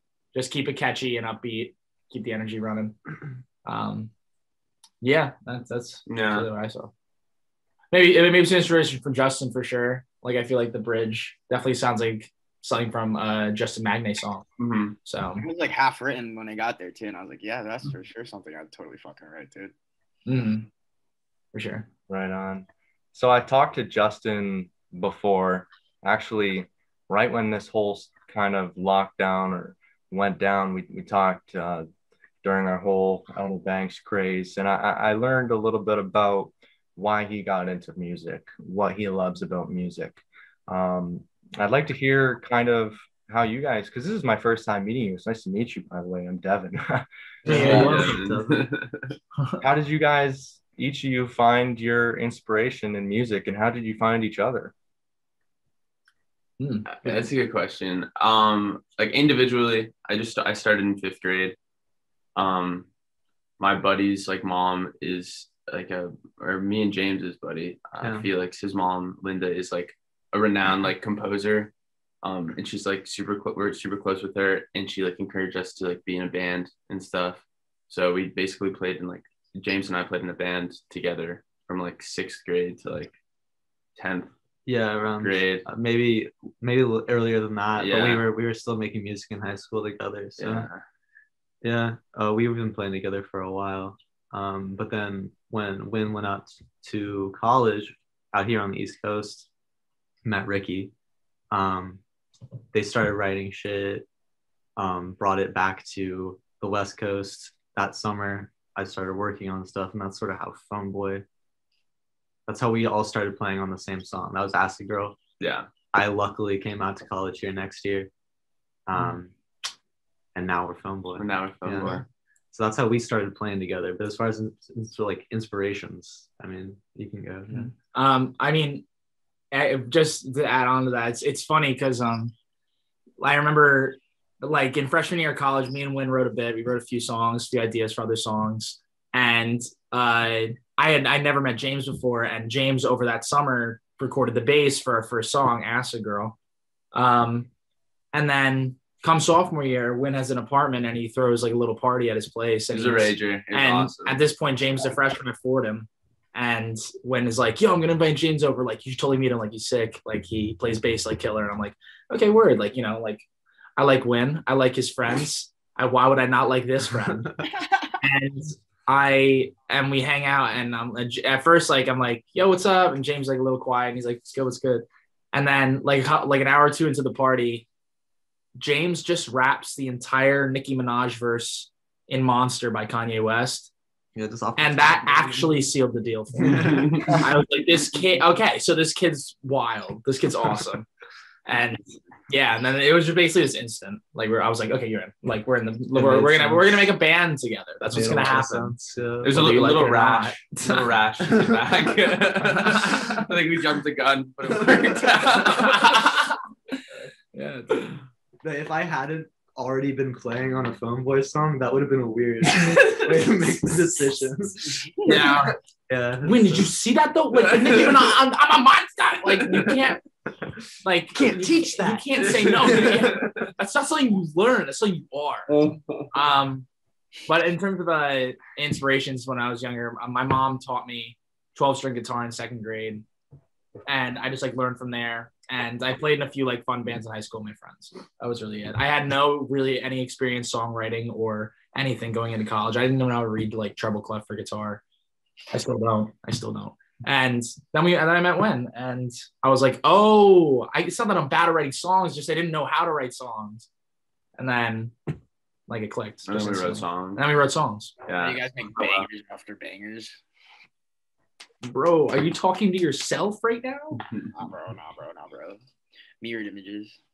Just keep it catchy and upbeat. Keep the energy running. Um, yeah, that's that's Yeah. really what I saw. Maybe maybe it's an inspiration from Justin for sure. Like I feel like the bridge definitely sounds like something from uh Justin Magnaye song. Mhm. So it was like half written when I got there too, and I was like, yeah, that's for sure something I'd totally fucking write, dude. mhm, for sure. Right on. So I talked to Justin before, actually, right when this whole kind of lockdown or went down. We, we talked uh, during our whole Outer Banks craze, and I, I I learned a little bit about why he got into music, what he loves about music. Um, I'd like to hear kind of how you guys, because this is my first time meeting you. It's nice to meet you, by the way. I'm Devin. Yeah. how did you guys each of you find your inspiration in music and how did you find each other Hmm. That's a good question. Um, like individually, I just I started in fifth grade. Um, my buddy's like mom is like a or me and James's buddy, uh, Yeah. Felix. His mom Linda is like a renowned like composer. Um, and she's like super close. We're super close with her, and she like encouraged us to like be in a band and stuff. So we basically played in like James and I played in a band together from like sixth grade to like tenth Yeah, around grade. uh, maybe maybe a little earlier than that. But we were we were still making music in high school together. So Yeah. yeah, uh, we've been playing together for a while. Um, but then when Win went out to college out here on the East Coast, met Ricky. Um, they started writing shit. Um, brought it back to the West Coast that summer. I started working on stuff, and that's sort of how Phone Boy. That's how we all started playing on the same song. That was Acid Girl. Yeah. I luckily came out to college here next year. Um, and now we're Phone Boy. Now we're phone Yeah. boy. So that's how we started playing together. But as far as in, in- so like inspirations, I mean, you can go. Yeah. Um, I mean, just to add on to that, it's it's funny because um, I remember like in freshman year of college, me and Win wrote a bit. We wrote a few songs, a few ideas for other songs, and uh, I had I never met James before, and James over that summer recorded the bass for our first song, "Acid Girl," um, and then come sophomore year, Win has an apartment and he throws like a little party at his place. And He's a rager. He's and awesome. at this point, James the freshman at Fordham. And when is like, yo, I'm gonna invite James over. Like, you should totally meet him. Like, he's sick. Like, he plays bass like killer. And I'm like, okay, word. Like, you know, like, I like Win. I like his friends. I, why would I not like this friend? and I and we hang out. And I'm at first, like, I'm like, yo, what's up? And James like a little quiet. And he's like, let's go, what's good. And then like like an hour or two into the party, James just raps the entire Nicki Minaj verse in Monster by Kanye West. Yeah, just off. And that actually sealed the deal for me. I was like, this kid, okay, so this kid's wild. This kid's awesome. And yeah, and then it was just basically this instant. Like we're, I was like, okay, you're in. Like we're in the, we're, we're gonna, we're gonna make a band together. That's what's gonna happen. There's a Whether you little, like it little or rash. little rash in the back. I think we jumped the gun, but it worked out. Yeah. dude. But if I hadn't already been playing on a Phone Boy song, that would have been a weird way to make the decision. Yeah. Yeah. When did you see that though? Like, Nicki Minaj, I'm, I'm a monster. Like you can't, like Can't teach that. You can't say no. That's not something you learn. That's something you are. Um, but in terms of uh, inspirations, when I was younger, uh, my mom taught me 12 string guitar in second grade, and I just like learned from there. And I played in a few like fun bands in high school with my friends. That was really it. I had no really any experience songwriting or anything going into college. I didn't know how to read like treble clef for guitar. I still don't. I still don't. And then we and then I met Win, and I was like, oh, I, it's not that I'm bad at writing songs, just I didn't know how to write songs. And then like it clicked. And then we wrote songs. And then we wrote songs. Yeah. you guys make oh, bangers after bangers. Bro, are you talking to yourself right now? Nah, bro, nah, bro, nah, bro. Mirrored images.